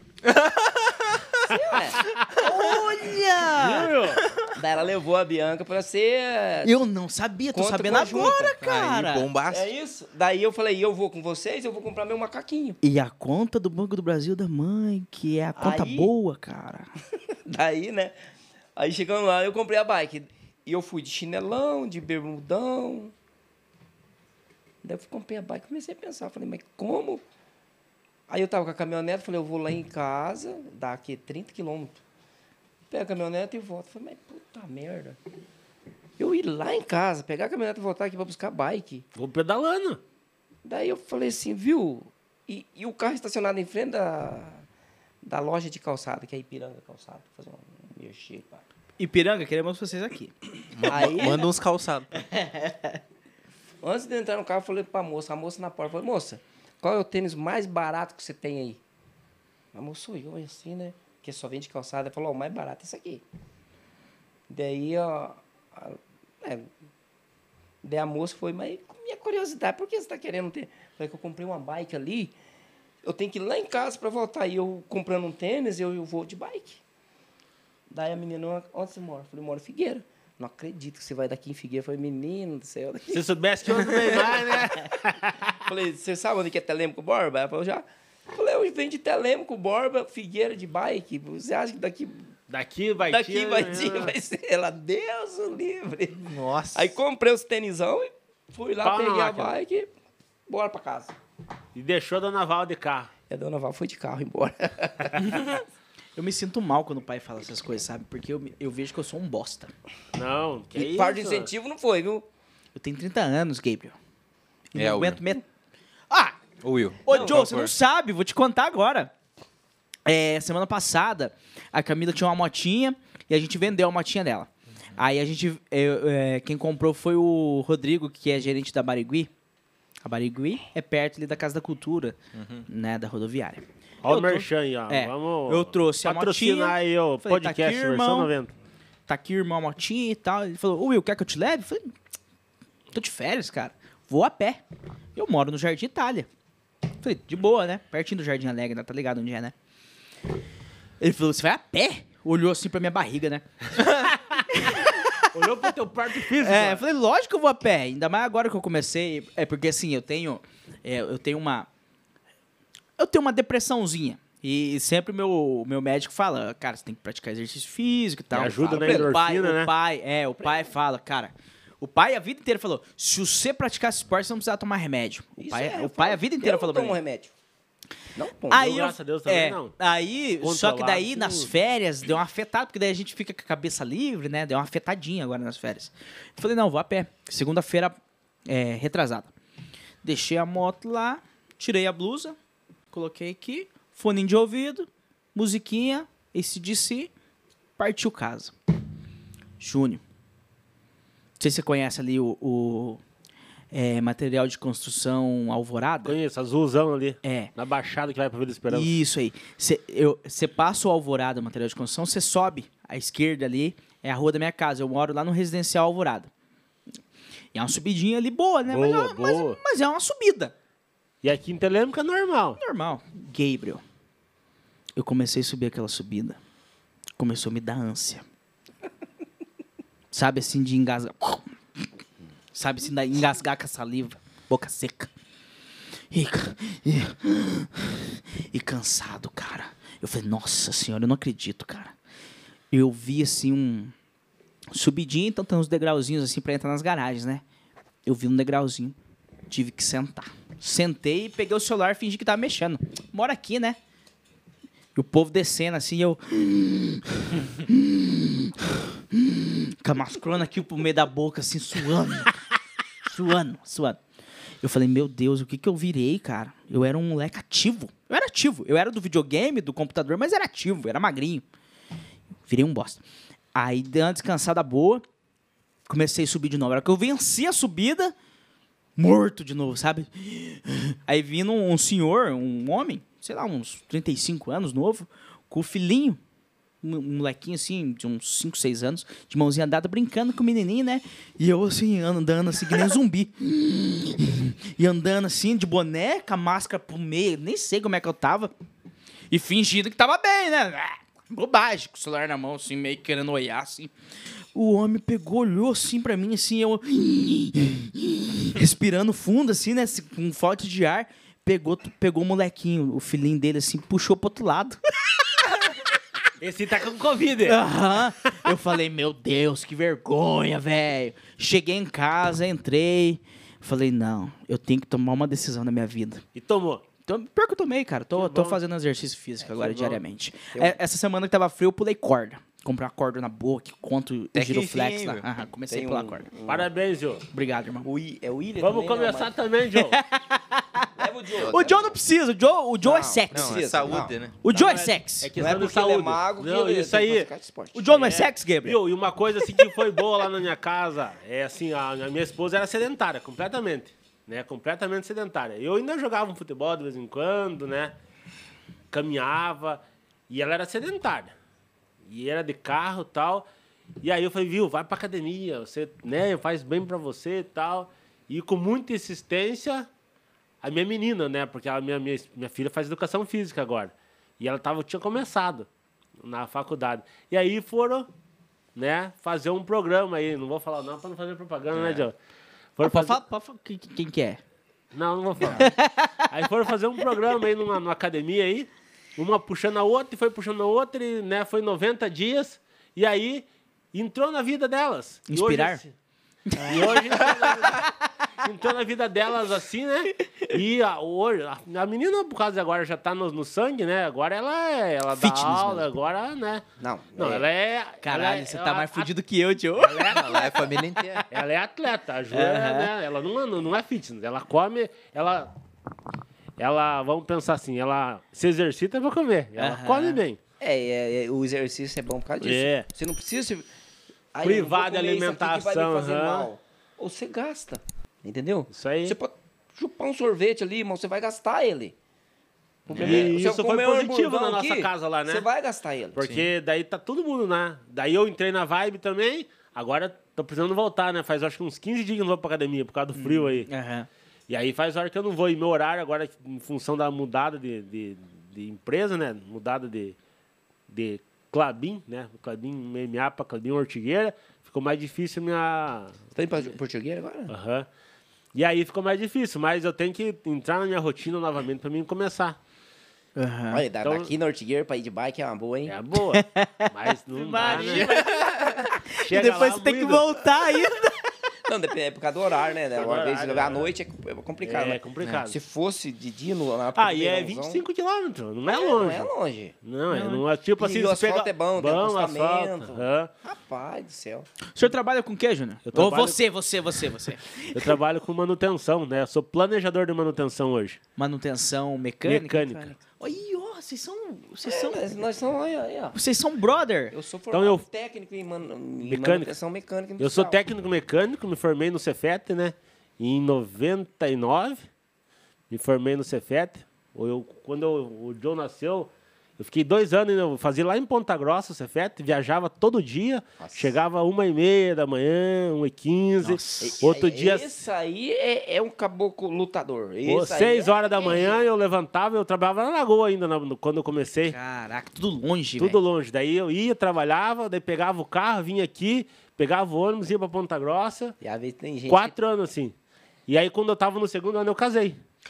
Sim, ué. Olha! Daí ela levou a Bianca pra ser. Eu não sabia, tô Conta sabendo conjunta. agora, cara. Aí, bombaço. É isso? Daí eu falei, eu vou com vocês, eu vou comprar meu macaquinho. E a conta do Banco do Brasil da mãe, que é a conta Aí- boa, cara. Daí, né? Aí chegando lá, eu comprei a bike. E eu fui de chinelão, de bermudão. Daí eu fui, comprei a bike comecei a pensar. Falei, mas como? Aí eu tava com a caminhonete, falei, eu vou lá em casa, dá aqui 30 quilômetros. Pega a caminhonete e volto. Falei, mas puta merda. Eu ir lá em casa, pegar a caminhonete e voltar aqui pra buscar a bike. Vou pedalando. Daí eu falei assim, viu? e, e o carro estacionado em frente da, da loja de calçado, que é Ipiranga Calçado. Vou fazer um merchan, pá. Ipiranga, queremos vocês aqui. Aí, Manda uns calçados. antes de entrar no carro, eu falei pra moça, a moça na porta, eu falei, moça, qual é o tênis mais barato que você tem aí? A moça olhou assim, né? Porque só vende calçada. Ela falou, ó, o mais barato é esse aqui. Daí, ó. a- é, daí a moça foi, mas com minha curiosidade, por que você tá querendo ter? Falei que eu comprei uma bike ali. Eu tenho que ir lá em casa pra voltar. E eu comprando um tênis, eu, eu vou de bike. Daí a menina, onde você mora? Eu falei, eu moro em Figueira. Não acredito que você vai daqui em Figueira. Eu falei, menino do céu, daqui Se soubesse que eu também mais, né? Falei, você sabe onde que é Telêmico Borba? Ela falou, já. Falei, eu venho de Telêmico Borba, Figueira de bike. Você acha que daqui, Daqui vai daqui ter, vai, né? ter, vai ser? Ela, Deus o livre. Nossa. Aí comprei os tenisão e fui lá, Pau na peguei a máquina. bike e bora pra casa. E deixou a dona Val de carro. E a dona Val foi de carro embora. Eu me sinto mal quando o pai fala essas coisas, sabe? Porque eu, me- eu vejo que eu sou um bosta. Não, que e isso? par de incentivo não foi, viu? Eu tenho 30 anos, Gabriel. E É, não aguento Will. met... Ah! Will. é Ô, por Joe, você favor. não sabe, vou te contar agora. É, semana passada, a Camila tinha uma motinha e a gente vendeu a motinha dela. Aí a gente. é, é, quem comprou foi o Rodrigo, que é gerente da Barigui. A Barigui é perto ali da Casa da Cultura, né? Da rodoviária. Uhum. Olha Eu o tô- merchan aí, ó. É, Vamos eu trouxe a patrocinar motinha, aí o falei, tá podcast aqui, versão irmão. 90. tá aqui, irmão, a motinha e tal. Ele falou, ô Will, quer que eu te leve? Eu falei, tô de férias, cara. Vou a pé. Eu moro no Jardim Itália. Eu Falei, de boa, né? Pertinho do Jardim Alegre, né? tá ligado onde é, né? Ele falou, você vai a pé? Olhou assim pra minha barriga, né? Olhou pro teu parto físico. É, ó. eu falei, lógico que eu vou a pé. Ainda mais agora que eu comecei. É porque assim, eu tenho. é, eu tenho uma. Eu tenho uma depressãozinha. E sempre o meu, o meu médico fala, cara, você tem que praticar exercício físico e tal. Que ajuda, Fala né, pra ele. O pai, endorfina, o né? pai, é, o pai fala, cara. O pai a vida inteira falou: se você praticar esse esporte, você não precisa tomar remédio. O, pai, é, é- eu o pai a falo, vida inteira eu falou pra Ah, não mim. tomo remédio. Não tomo. Aí Eu, eu- é, graças a Deus, também não. Aí, só que Controlado daí tudo. nas férias deu uma afetada, porque daí a gente fica com a cabeça livre, né? Deu uma afetadinha agora nas férias. Eu falei, não, vou a pé. Segunda-feira é, retrasada. Deixei a moto lá, tirei a blusa, coloquei aqui, fone de ouvido, musiquinha, esse DC, partiu casa. Júnior. Não sei se você conhece ali o, o, é, material de construção Alvorada. Conheço, azulzão ali. É. Na baixada que vai pra Vila Esperança. Isso aí. Você passa o Alvorada, o material de construção, você sobe à esquerda ali, é a rua da minha casa. Eu moro lá no residencial Alvorada. E é uma subidinha ali boa, né? mas, é Boa, uma- mas- boa. mas é uma subida. E aqui em Telêmica é normal. Normal. Gabriel, eu comecei a subir aquela subida. Começou a me dar ânsia. Sabe assim, de engasgar. Sabe assim, da- engasgar com a saliva. Boca seca. E, ca- e- e cansado, cara. Eu falei, nossa senhora, eu não acredito, cara. Eu vi assim um. Subidinha, então tem uns degrauzinhos assim pra entrar nas garagens, né? Eu vi um degrauzinho. Tive que sentar. Sentei e peguei o celular e fingi que tava mexendo. Mora aqui, né? E o povo descendo assim, eu. Camascrona aqui pro meio da boca, assim, suando. suando, suando. Eu falei, meu Deus, o que que eu virei, cara? Eu era um moleque ativo. Eu era ativo. Eu era do videogame, do computador, mas era ativo, era magrinho. Virei um bosta. Aí dei uma descansada boa, comecei a subir de novo. A hora que eu venci a subida, morto de novo, sabe? Aí vindo um senhor, um homem, sei lá, uns 35 anos, novo, com o filhinho, um um molequinho assim, de uns 5, 6 anos, de mãozinha dada, brincando com o menininho, né? E eu assim, andando assim, que nem zumbi. e andando assim, de boneca, máscara pro meio, nem sei como é que eu tava. E fingindo que tava bem, né? Ah, Bobagem, com o celular na mão, assim, meio querendo olhar, assim. O homem pegou, olhou assim pra mim, assim, eu. Respirando fundo, assim, né? se- Com falta de ar. Pegou, pegou o molequinho, o filhinho dele, assim, puxou pro outro lado. Esse tá com É. Covid. Aham. Eu falei, meu Deus, que vergonha, velho. Cheguei em casa, entrei. Falei, não, eu tenho que tomar uma decisão na minha vida. E tomou. Então, pior que eu tomei, cara. Tô, Que tô bom. fazendo exercício físico agora bom. diariamente. É, Essa semana que tava frio, eu pulei corda. Comprei uma corda na boca, conto o que giroflex enfim, lá. meu. Aham, comecei Tem a pular um- corda. Parabéns, Jô. Obrigado, irmão. O I- é o William Vamos também, né, começar também, Jô. Leva o Diogo. né? O Joe não precisa, o Joe, o Joe é Não, sexy. Não, é Precisa, saúde, né? O Joe é Não, é- sexy. É questão Não é de porque saúde. ele é mago que não, ele isso tem que aí. praticar esse esporte. O Joe não é É. sexy, Gabriel? Viu, e uma coisa assim que foi boa lá na minha casa, é assim, a, a minha esposa era sedentária, completamente. Né? Completamente sedentária. Eu ainda jogava um futebol de vez em quando, né? Caminhava. E ela era sedentária. E era de carro e tal. E aí eu falei, viu, vai pra academia, você, né, faz bem pra você e tal. E com muita insistência, a minha menina, né? Porque a minha, minha, minha filha faz educação física agora. E ela tava, tinha começado na faculdade. E aí foram, né, fazer um programa aí. Não vou falar não pra não fazer propaganda, né, Diogo? Foram Ah, pode fazer- falar- pode falar quem- quem que é? Não, não vou falar. aí foram fazer um programa aí numa, numa academia aí. Uma puxando a outra e foi puxando a outra, e, né? Foi 90 dias. E aí entrou na vida delas. E hoje, Inspirar? assim, E hoje, entrou na vida delas assim, né? E a, hoje, a, a menina, por causa de agora, já tá no, no sangue, né? Agora ela é. Ela dá Fitness aula, mesmo. agora, né? Não, Não, é- ela é. ela é- Caralho, você tá ela- mais fudido que eu, Joe. Ela lá é a família inteira. ela é atleta, a Ju é, Aham. né, ela não, não, não é fitness, ela come, ela, ela, vamos pensar assim, ela se exercita pra comer, ela Aham. come bem. É, é, é, o exercício é bom por causa disso. É. Você não precisa se... Ai, eu não vou Privar de comer isso aqui que vai me alimentação, fazer aham. mal. Ou você gasta, entendeu? Isso aí. Você pode chupar um sorvete ali, mas você vai gastar ele. O E se eu É, isso foi comer um positivo na hamburgão nossa casa lá, né? Você vai gastar ele. Porque daí tá todo mundo, né? Daí eu entrei na vibe também, agora tô precisando voltar, né? Faz acho que uns 15 dias que eu não vou pra academia, por causa do frio aí. Aham. E aí faz hora que eu não vou. E meu horário agora, em função da mudada de, de, de empresa, né? Mudada de, de Clabin, né? Clabin MMA pra Clabin Ortigueira. Ficou mais difícil minha... Você tá indo pra Português agora? Aham. E aí ficou mais difícil. Mas eu tenho que entrar na minha rotina novamente pra mim começar. Aham. Olha, da- Então- daqui no Ortigueira pra ir de bike é uma boa, hein? É a boa. Mas não dá, né? E Chega depois lá, você tem que moído. voltar ainda. Não, depende, é por causa do horário, né? do Uma vez horário, à né? noite é complicado. É, né? complicado. Se fosse de dia no, na época Ah, do e é verãozão, 25 quilômetros. Não é Não longe. é longe. Não, é, não é tipo E assim... o você asfalto pega- é bom, tem acostamento. asfalto, aham. Rapaz do céu. O senhor trabalha com o quê, Júnior? Eu Ou trabalho- você, você, você, você. Eu trabalho com manutenção, né? Eu sou planejador de manutenção hoje. Manutenção mecânica? Mecânica. Oi, ó, vocês são. Vocês É, são. mas nós somos aí, aí, ó. Vocês são brother? Eu sou formado Então, eu- técnico em, manu... em Mecânica. manutenção mecânica. Eu sou industrial. técnico mecânico, me formei no Cefet, né? Em 99, me formei no Cefet. Ou Eu, quando eu- o John nasceu, eu fiquei dois anos, né? eu fazia lá em Ponta Grossa o Cefet, viajava todo dia, chegava uma e meia da manhã, uma e quinze, outro É, dia... Esse aí é, é um caboclo lutador. Esse Pô, aí seis é- horas da manhã eu levantava, eu trabalhava na Lagoa ainda na- no- quando eu comecei. Caraca, tudo longe, Tudo longe. Daí eu ia, trabalhava, daí pegava o carro, vinha aqui, pegava o ônibus, ia pra Ponta Grossa. E às vezes tem gente. Quatro anos assim. E aí, quando eu tava no segundo ano, eu casei. velho.